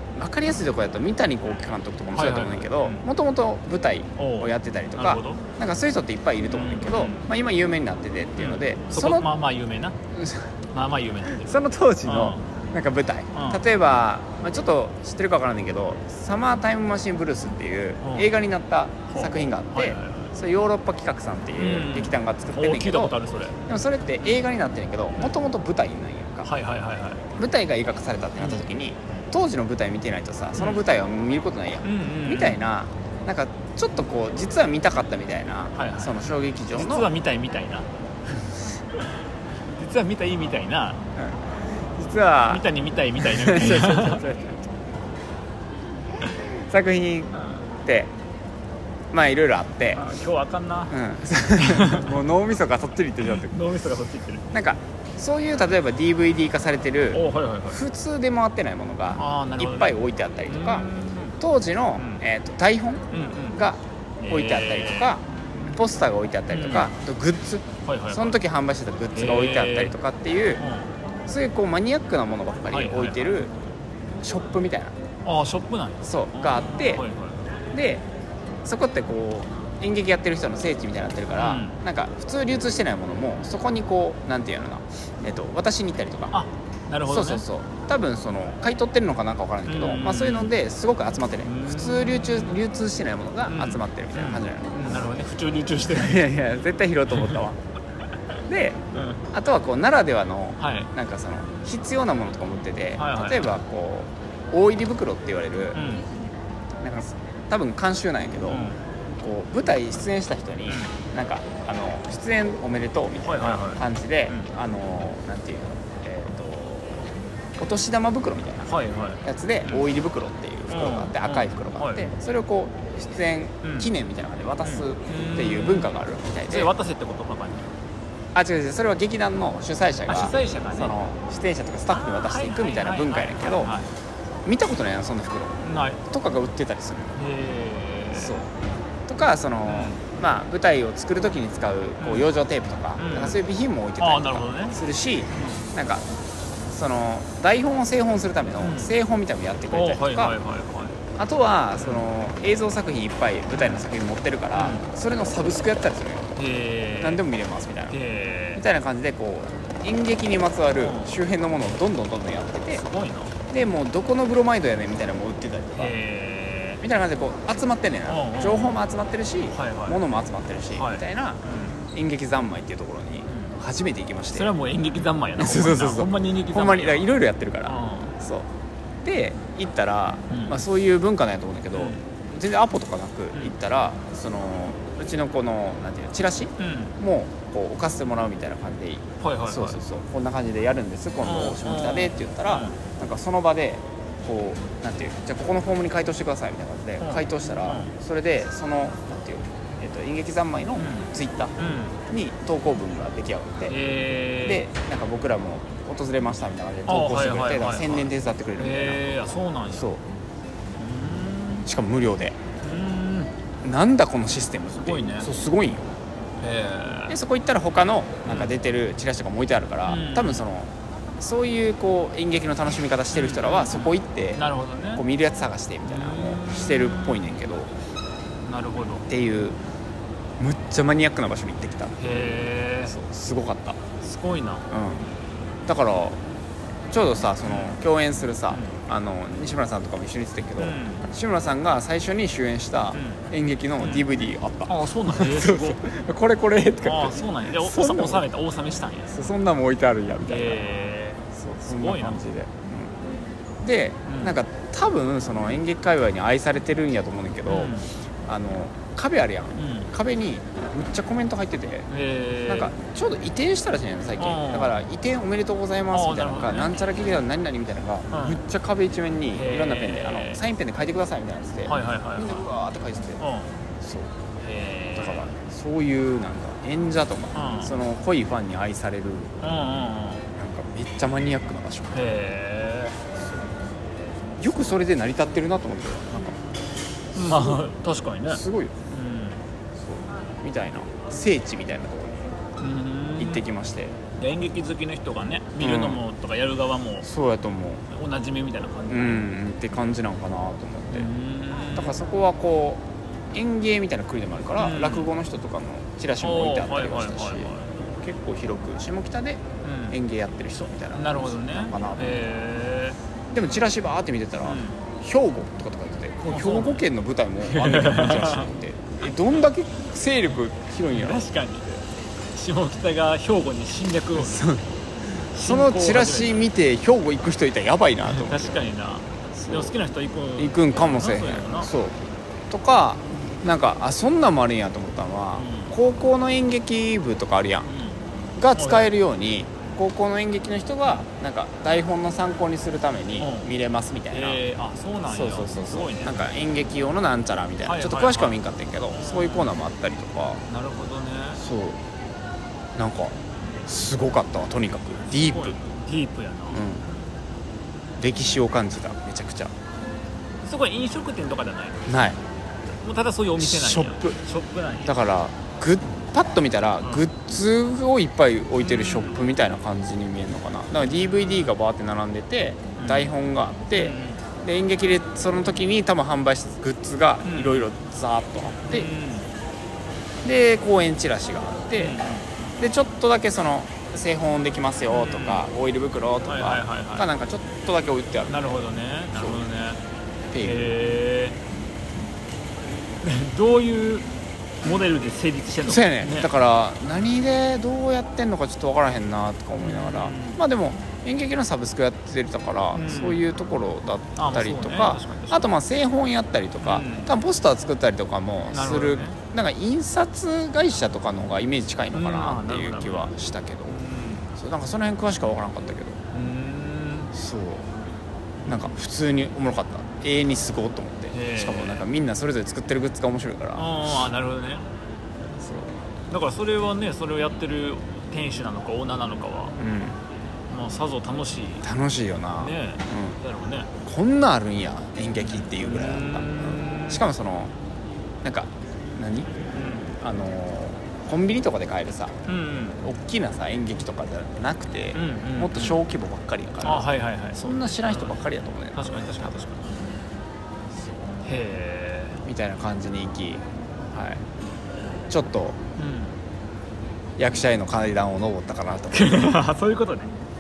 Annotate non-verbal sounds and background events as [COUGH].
分かりやすいところだと三谷幸喜監督とかもそうだと思うんだけはいどはいはいうんもともと舞台をやってたりとなかるほどなんかそういう人っていっぱいいると思うんだけど、うんまあ、今有名になっててっていうので、うんそそこのまあまあ有名な [LAUGHS] まあまあ有名なんでその当時のなんか舞台、うん例えば、まあ、ちょっと知ってるかわからないけど「サマータイムマシンブルース」っていううん映画になった作品があって、はいはいはいそれヨーロッパ企画さんっていう劇団が作っておるんおだ聞けいたど、ことあるそれでもそれって映画になってるんだけどもともと舞台なんやんか、はいはいはいはい舞台が映画化されたってなった時に、当時の舞台見てないとさその舞台は見ることないやん、うんうんうんみたいななんかちょっとこう実は見たかったみたいな、はいはいその小劇場実のは見たいみたいな実は見たいみたいな実は見たに見たいみたいなみたいそうそうそなうそう作品ってまあいろいろあってあ今日あかんなうん [LAUGHS] もう脳みそがそっちにいってしまってる脳みそがそっち行ってるなんかそういう例えば DVD 化されてるおはいはいはい普通で回ってないものあーながるいほどっねぱい置いてあったりとかう当時のうん、えー、と台本んうんうんが置いてあったりとか、ポスターが置いてあったりとか、あとグッズはいはいはいその時販売してたグッズが置いてあったりとかっていう、うんそういうこうマニアックなものばっかはいりはいはい置いてるショップみたいなああショップなんやそうがあってはいはいでそこってこう演劇やってる人の聖地みたいになってるから、うんなんか普通流通してないものもそこにこうなんていうのかな、えっと渡しに行ったりとかあなるほそどねうそうそう多分その買い取ってるのかなんか分からないけど、うんまあ、そういうのですごく集まってねうん普通流通流通してないものが集まってるみたいな感じなの、うんなるほどね不調流中して [LAUGHS] ないいやいや絶対拾うと思ったわでうんあとはこうならではのはいなんかその必要なものとか持ってて、はいはい例えばこう大入り袋って言われる、うなんか多分監修なんやけど、んうんこう舞台出演した人になんかあの出演おめでとうみたいはいなはいはい感じで、うあのなんていうのえっ、とお年玉袋みたいなはいはいやつでうん大入り袋っていう袋があって、うん赤い袋があって、うんはそれをこう出演うん記念みたいなので渡すっていう文化があるみたいそで、れ渡せってことパパにあ違う違うそれは劇団の主催者があ主催者がねその出演者とかスタッフに渡していくみたいな文化やねんけはどいはいはい見たことないやんそんな袋はいないへとかが売ってたりするえそうとかその、まあ、舞台を作る時に使うこううん養生テープとか,、うんなんかそういう備品も置いてたりとあーなるほどかねするしなんかその台本を製本するためのうん製本みたいなのをやってくれおたはりいとか、はいはいはいあとはその映像作品いっぱい舞台の作品持ってるから、それのサブスクやったりするよへえ何でもも見れますみたいなへえみたいな感じでこう演劇にまつわるうん周辺のものをどんどんどんどんやっててすごいなでもうどこのブロマイドやねんみたいなのも売ってたりとかへえみたいな感じでこう集まってんねんなうんうん情報も集まってるし、はいはい物も集まってるし、はいみたいな演劇三昧っていうところにう初めて行きましてそれはもう演劇三昧やな [LAUGHS] そうそうそうそうほんまに演劇ほ三んま昧にだからいろいろやってるかうらんそうで行ったら、うんまあ、そういう文化なんやと思うんだけど、うん全然アポとかなくん行ったら、そのうちのこのなんていうのチラシうんもこう置かせてもらうみたいな感じではいはいはいそうそうそうこんな感じでやるんです今う度ん下北でって言ったら、うんなんかその場でこうなんていうじゃあここのフォームに回答してくださいみたいな感じでうん回答したら、うそれでそのなんていう、えっと演劇三昧のんツイッターうんに投稿文が出来上がって、でへえなんか僕らも訪れましたみたいな感じで投稿してくれあはいはいはていだから宣伝手伝ってくれるみたいな、へえあそうなんやそううーしかも無料でんうーんなんだこのシステムってすごいねそうすごいんよへでそこ行ったら他のなんか出てるチラシとかも置いてあるから、うん多分そのそういうこう演劇の楽しみ方してる人らはそこ行ってえなるほどねこう見るやつ探してみたいなのをしてるっぽいねんけどっなるほどていうむっちゃマニアックな場所に行ってきたへえすごかった、うん、すごいなだからちょうどさその共演するさ、あの西村さんとかも一緒に行ってたけど、うん西村さんが最初に主演した演劇のうん DVD あった、ああそう [LAUGHS] なんやへえすごいこれこれとかあ言っあてそうなんやでおおそさんなもん納めたお納めしたんやそうそんなんも置いてあるんやみたいな、へそうすそんなごいな感じで、うんで、うんなんか多分その演劇界隈に愛されてるんやと思うねんだけえど、あの壁あるやんうん壁にむっちゃコメント入ってて、へえなんかちょうど移転したらしいねん最近うんだから移転おめでとうございますみたいなのあが、ーなるほどなねんちゃら劇団何々みたいなのが、うんむっちゃ壁一面にいろんなペンでへーあのサインペンで書いてくださいみたいなのつって、はいはいはいはいみんなうわーって書いてて、うんそうへえだからそういうなんか演者とか、うんその濃いファンに愛されるうんうんうんなんかめっちゃマニアックな場所へえよくそれで成り立ってるなと思ってなんかまあ確かにねすごいうよんそうみたいな聖地みたいなところに行ってきまして、で演劇好きの人がね見るのもとかやる側もそうやと思うおなじみみたいな感じううんんって感じなんかなと思って、だかららそこはこう園芸みたいな国でもあるから、うん落語の人とかのチラシも置いてあったりもしたし、はいはいはいは結構広く下北で園芸やってる人みたいな、うんなるほどねかなへでもチラシバーって見てたら、うん兵庫とかとか言っててあ兵庫県の舞台もあんねんけどチラシってえどんだけ勢力広いんえやろ確かに下北が兵庫に侵略 [LAUGHS] をそのチラシ見て兵庫行く人いたらやばいなと思って確かになでも好きな人行く行くんかもしれへんそうやろなそうとかなんかあそんなんもあるんやと思ったのは、うん高校の演劇部とかあるやんうが使えるように高校の演劇の人がなんか台本の参考にするためにうん見れますみたんいな、へえあそうなんやそうそうそうすそごう、いねなんか演劇用のなんちゃらみたいな、はいはいはいちょっと詳しくは見んかったんやけどそういうコーナーもあったりとかなるほどねそうなんかすごかったわとにかくディーすプ、う、ごいディープやなん歴史を感じためちゃくちゃすごい飲食店とかじゃないないもうただそういうお店なんやショップショップなんやだからグッパッと見たらうんグッズをいっぱい置いてるショップみたいな感じに見えるのかなだから DVD がバーって並んでてうん台本があってうんで演劇でその時に多分販売したグッズがうんいろいろザーッとあってうんで公演チラシがあってうんでちょっとだけその製本できますよとか、オイル袋とか、はいはいはいはいがなんかちょっとだけ置いてあるっなるほどねなるほどねていう、へえどういうモデルで成立してんのそうやねだから何でどうやってんのかちょっと分からへんなとか思いながら、うんまあでも演劇のサブスクやってたから、うんそういうところだったりとあまかあそうね確かに確かにあとまあ製本やったりとか、うん多分ポスター作ったりとかもなるほすどるねなんか印刷会社とかの方がイメージ近いのかなうっんていう気はしたけど、そうなんかその辺詳しくは分からなかったけどうんうんそうなんか普通におもろかった永遠にすごっと思っへえてしかもなんかみんなそれぞれ作ってるグッズが面白いからああなるほどねそうだからそれはねそれをやってる店主なのかオーナーなのかは、うまあ、さぞ楽しいねん楽しいよな、えうんだろうねこんなんあるんや演劇っていうぐらいあっうたんしかもそのなんか何あのーコンビニとかで買えるさうんうん大きなさ演劇とかじゃなくて、うんうんうんもっと小規模ばっかりやから、あはいはいはいそんな知らん人ばっかりやと思うねんな確かに確かに確かにへみたいな感じに行き、はい、ちょっとえ役者への階段を登ったかなと思 [LAUGHS] う、うんそういうことね